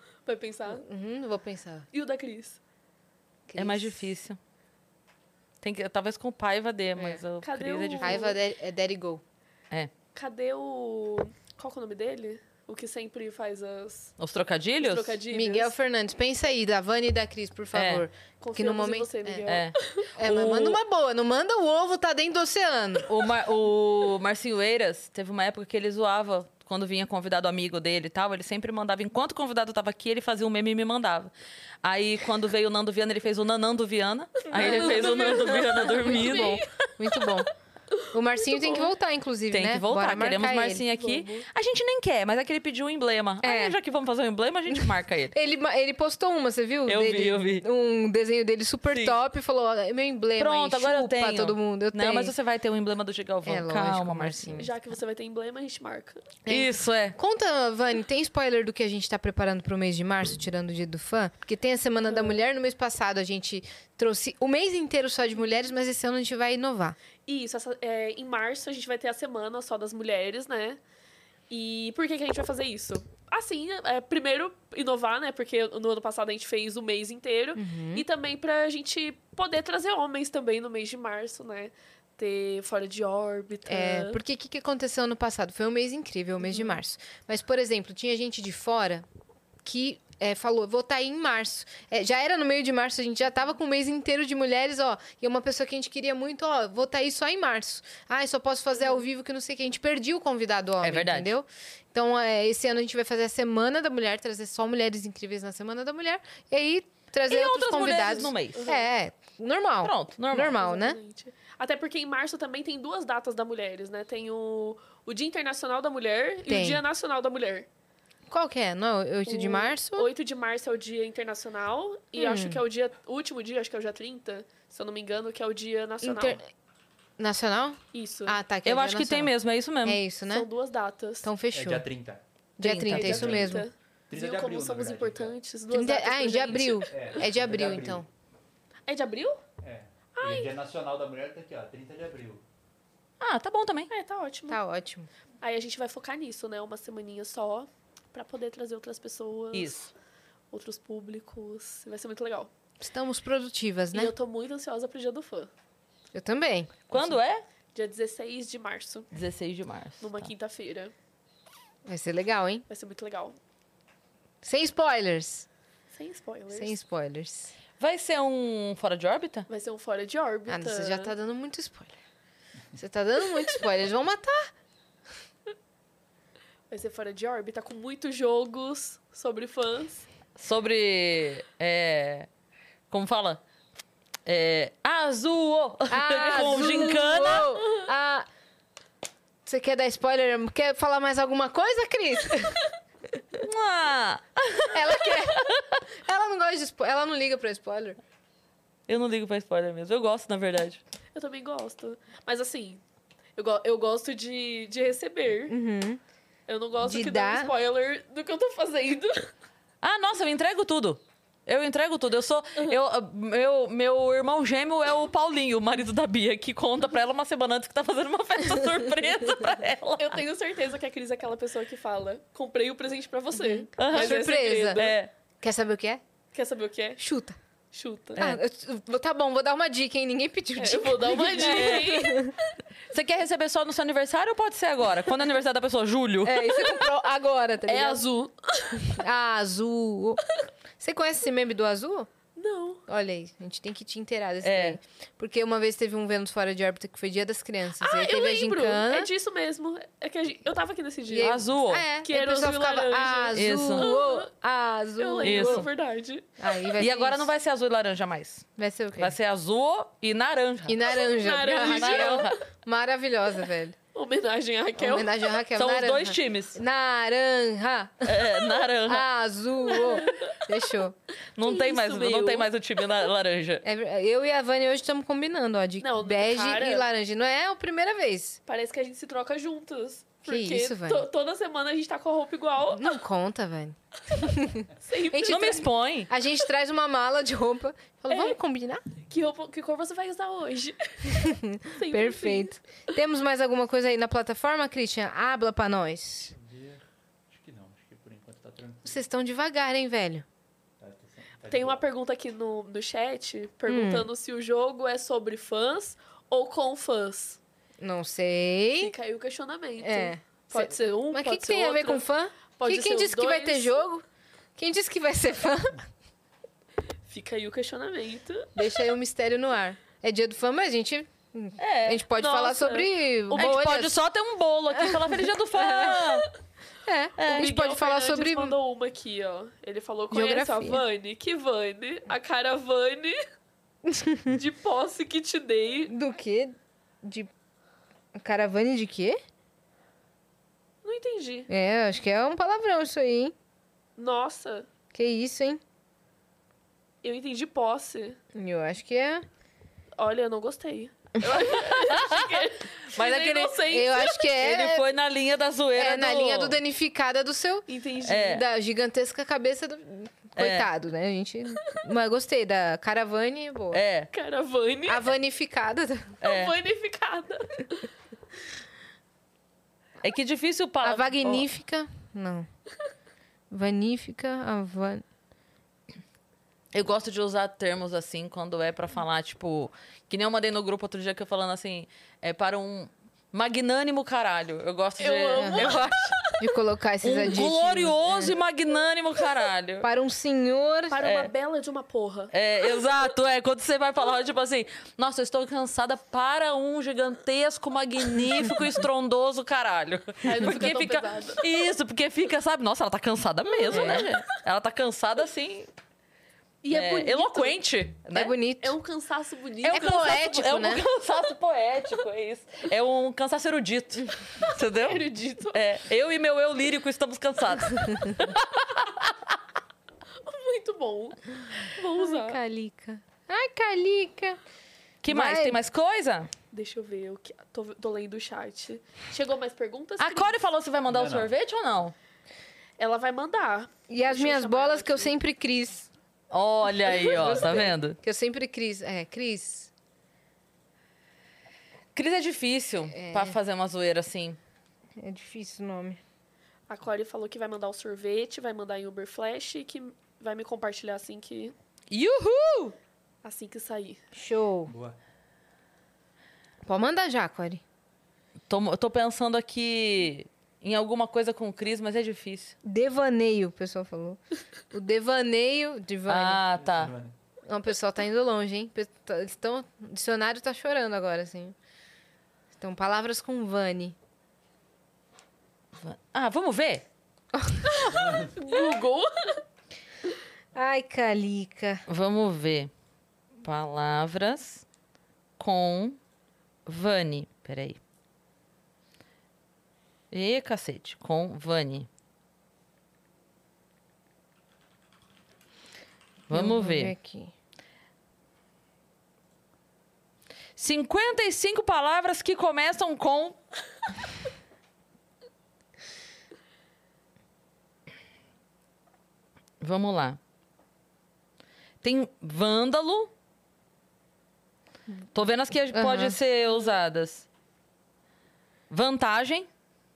Vai pensar. Hum, vou pensar. E o da Cris? É mais difícil. Tem que, talvez com o Paiva dê, mas o Cadê Cris é o- difícil. Raiva de- é Daddy Go. É. Cadê o. Qual que é o nome dele? O que sempre faz as Os trocadilhos? os trocadilhos. Miguel Fernandes, pensa aí, da Vani e da Cris, por favor. que no Confiamos em momento. você, Miguel. É. É, mas O- manda uma boa, não manda o ovo, tá dentro do oceano. O, Mar o Marcinho Eiras teve uma época que ele zoava quando vinha convidado amigo dele e tal. Ele sempre mandava, enquanto o convidado tava aqui, ele fazia um meme e me mandava. Aí, quando veio o Nando Viana, ele fez o Nanando Viana. Aí ele fez o Nando Viana dormindo. Muito bom. O Marcinho tem que voltar, inclusive, Tem né? que voltar, Bora queremos marcar Marcinho ele. aqui. A gente nem quer, mas é que ele pediu um emblema. É. Aí, já que vamos fazer um emblema, a gente marca ele. Ele, ma- ele postou uma, você viu? Eu vi, Dele- eu vi. Um desenho dele super Sim. top, falou, ó, é meu emblema Pronto, aí, agora eu chupa tenho. todo mundo, eu Não, tenho. mas você vai ter o emblema do Gigalvão. É lógico, Calma, Marcinho. Marcinho. Já que você vai ter emblema, a gente marca. Isso, é. Conta, Vani, tem spoiler do que a gente tá preparando pro mês de março, tirando o dia do fã? Porque tem a Semana da Mulher, no mês passado a gente trouxe o mês inteiro só de mulheres, mas esse ano a gente vai inovar. E Isso, essa- é, em março a gente vai ter a semana só das mulheres, né? E por que, que a gente vai fazer isso? Assim, é, primeiro inovar, né? Porque no ano passado a gente fez o mês inteiro. Uhum. E também pra gente poder trazer homens também no mês de março, né? Ter fora de órbita. É, porque o que, que aconteceu ano passado? Foi um mês incrível, o mês de Uhum. março. Mas, por exemplo, tinha gente de fora que é, falou, vou estar aí em março. É, já era no meio de março, a gente já tava com o mês inteiro de mulheres, ó. E é uma pessoa que a gente queria muito, ó, vou estar aí só em março. Ah, só posso fazer ao vivo que não sei o que. A gente perdeu o convidado homem, Uhum. É verdade. entendeu? Então, é, esse ano a gente vai fazer a Semana da Mulher, trazer só mulheres incríveis na Semana da Mulher. E aí, trazer E outros outras mulheres convidados. no mês. É, normal. Pronto, normal. né? Exatamente. Até porque em março também tem duas datas da mulheres, né? Tem o, o Dia Internacional da Mulher e Tem. o Dia Nacional da Mulher. Qual que é? Não, é 8 de O março? 8 de março é o Dia Internacional e Hum. acho que é o dia o último dia, acho que é o dia 30, se eu não me engano, que é o Dia Nacional. Inter- Nacional? Isso. Ah, tá. é Eu dia acho que tem nacional. mesmo, é isso mesmo. É isso, né? São duas datas. Então É fechou. dia 30. dia, 30, É é dia isso 30. mesmo. 30 de Viu abril, como na somos verdade. então. importantes? Duas 30 datas ah, pra em de gente. abril. É de abril, abril. então. É de abril? É. E o Dia Nacional da Mulher tá aqui, ó, 30 de abril. Ah, tá bom também. É, tá ótimo. Tá ótimo. Aí a gente vai focar nisso, né? Uma semaninha só pra poder trazer outras pessoas, Isso. outros públicos. Vai ser muito legal. Estamos produtivas, né? E Eu, eu tô muito ansiosa pro Dia do Fã. também. Quando é? Dia 16 de março, 16 de março. numa tá. quinta-feira. Vai ser legal, hein? Vai ser muito legal. Sem spoilers. Sem spoilers. Sem spoilers. Vai ser um fora de órbita? Vai ser um fora de órbita. Ah, você já tá dando muito spoiler. Você tá dando muito spoiler. Eles vão matar. Vai ser fora de órbita com muitos jogos sobre fãs. Sobre. É, como fala? É, azul! Ah, Com Ah, Azul! gincana. Ah, você quer dar spoiler? Quer falar mais alguma coisa, Cris? Ah, Ela quer. Ela não gosta de spoiler. Ela não liga pra spoiler. eu não ligo pra spoiler mesmo. Eu gosto, na verdade. Eu também gosto. Mas assim, eu, go- eu gosto de, de receber. Eu não gosto Uhum. De de que dar dar. spoiler do que eu tô fazendo. Ah, nossa, eu entrego tudo. Eu entrego tudo. Eu sou. Uhum. Eu, ah, meu, meu irmão gêmeo é o Paulinho, o marido da Bia, que conta pra ela uma semana antes que tá fazendo uma festa surpresa pra ela. Eu tenho certeza que a Cris é aquela pessoa que fala: comprei o presente pra você. Aham. Mas é Uhum. Surpresa. segredo. É. Quer saber o que é? Quer saber o que é? Chuta. Chuta. Ah, eu- eu- tá bom, vou dar uma dica, hein? Ninguém pediu É, eu dica. vou dar uma dica. hein? Você quer receber só no seu aniversário ou pode ser agora? Quando é aniversário da pessoa? Julho? É, e você comprou agora, tá É ligado? azul. Ah, azul. Você conhece esse meme do azul? Não. Olha aí, a gente tem que te inteirar desse É. daí. Porque uma vez teve um Vênus fora de órbita que foi Dia das Crianças. Ah, aí teve eu lembro. a gincana. É disso mesmo. É que a gente- eu tava aqui nesse dia. E- Azul. Ah, é. Que Aí o era pessoal azul e ficava laranja. Isso. azul, Aham. Eu azul. lembro, Isso. é verdade. Aí vai E ser agora isso. não vai ser azul e laranja mais. Vai ser o quê? Vai ser azul e naranja. E naranja. Naranja. porque a Raquel- Naranja. Maravilhosa, velho. Homenagem à Raquel. Homenagem a Raquel. São é naranja. Ah, os dois times. Naranja. É, naranja. Azul. Fechou. não, que tem isso, mais, não meu? tem mais o time na- laranja. É ver- eu e a Vânia hoje estamos combinando, ó, de Não, bege cara- e laranja. Não é a primeira vez. Parece que a gente se troca juntas. Que Porque isso, to- velho. toda semana a gente tá com a roupa igual. Não conta, velho. Sempre. Gente, Não me expõe. A gente traz uma mala de roupa. Fala, É. vamos combinar? Que, roupa, que cor você vai usar hoje? Sempre Perfeito. Temos mais alguma coisa aí na plataforma, Christian? Habla pra nós. Entender? Acho que não, acho que por enquanto tá tranquilo. Vocês estão devagar, hein, velho? Tá- tá sem- tá assim. de Tem uma boa. pergunta aqui no, no chat perguntando Hum. se o jogo é sobre fãs ou com fãs. Não sei. Fica aí o questionamento. É. Pode ser um, Mas o que, pode que ser tem a ver outro, com fã? pode Que- quem ser os disse que vai dois. ter jogo? Quem disse que vai ser fã? Fica aí o questionamento. Deixa aí o mistério no ar. É dia do fã, mas a gente, É. a gente pode falar Nossa. sobre A gente bolhas. pode só ter um bolo aqui e falar Feliz Dia do Fã. É, a gente Miguel pode falar Fernandes sobre... mandou uma aqui, ó. Ele falou, conhece a Geografia. Vane? Que Vane? A cara Vane de posse que te dei. Do quê? De... Caravane de quê? Não entendi. É, acho que é um palavrão isso aí, hein? Nossa, Que isso, hein? eu entendi posse. Eu acho que é... Olha, eu não gostei. Mas Ele é aquele. inocente. Eu acho que é... Ele foi na linha da zoeira. é na linha do danificada do seu... Entendi. É. Da gigantesca cabeça do... Coitado, né? A gente... Mas gostei da caravane, boa. É, Cara, Vane. A vanificada... da- É. é. Vanificada. É que difícil A palavra. vagnífica. Não. Vanífica, a van... Eu gosto de usar termos assim quando é pra falar, tipo. Que nem eu mandei no grupo outro dia que eu falando assim. É para um magnânimo caralho. Eu gosto de. Eu amo. Eu acho. De colocar esses Um adjetivos. glorioso e magnânimo caralho. Para um senhor. Para É. uma bela de uma porra. É, exato, é. Quando você vai falar, tipo assim, nossa, eu estou cansada para um gigantesco, magnífico, estrondoso caralho. Aí não fica tão pesado. Isso, porque fica, sabe? Nossa, ela tá cansada mesmo, né? gente? Ela tá cansada, assim, E é, é, bonito. eloquente, né? É bonito. É um cansaço bonito. É um É cansaço- poético, é um né? cansaço poético, é isso. É um cansaço erudito, entendeu? Erudito. É, eu e meu eu lírico estamos cansados. Muito bom. Vou usar. Calica. Ai, Calica. que mais? Vai. Tem mais coisa? Deixa eu ver. o que tô, tô lendo o chat. Chegou mais perguntas? A Core falou se vai mandar o Ainda não. sorvete ou não? Ela vai mandar. E as Deixa eu minhas chamar bolas ela que eu aqui. sempre quis. Olha aí, ó, tá vendo? Que eu sempre quis. É, Cris. Cris é difícil pra fazer uma zoeira assim. É difícil o nome. A Core falou que vai mandar o sorvete, vai mandar em Uber Flash e que vai me compartilhar assim que, Yuhu! assim que sair. Show. Boa. Pode mandar já, Core. Tô, eu tô pensando aqui em alguma coisa com o Cris, mas é difícil. Devaneio, o pessoal falou. O devaneio. Divane. Ah, tá. Giovana, Não, o pessoal tá indo longe, hein? Pe- tá- Eles estão. O dicionário tá chorando agora, assim. Então, palavras com Vani. Ah, vamos ver? Google! Ai, Calica. Vamos ver. Palavras com Vani. Peraí. E cacete, com Vani. Eu vou Vamos ver. aqui. 55 palavras que começam com. Vamos lá. Tem vândalo. Tô vendo as que Aham. podem ser usadas. Vantagem.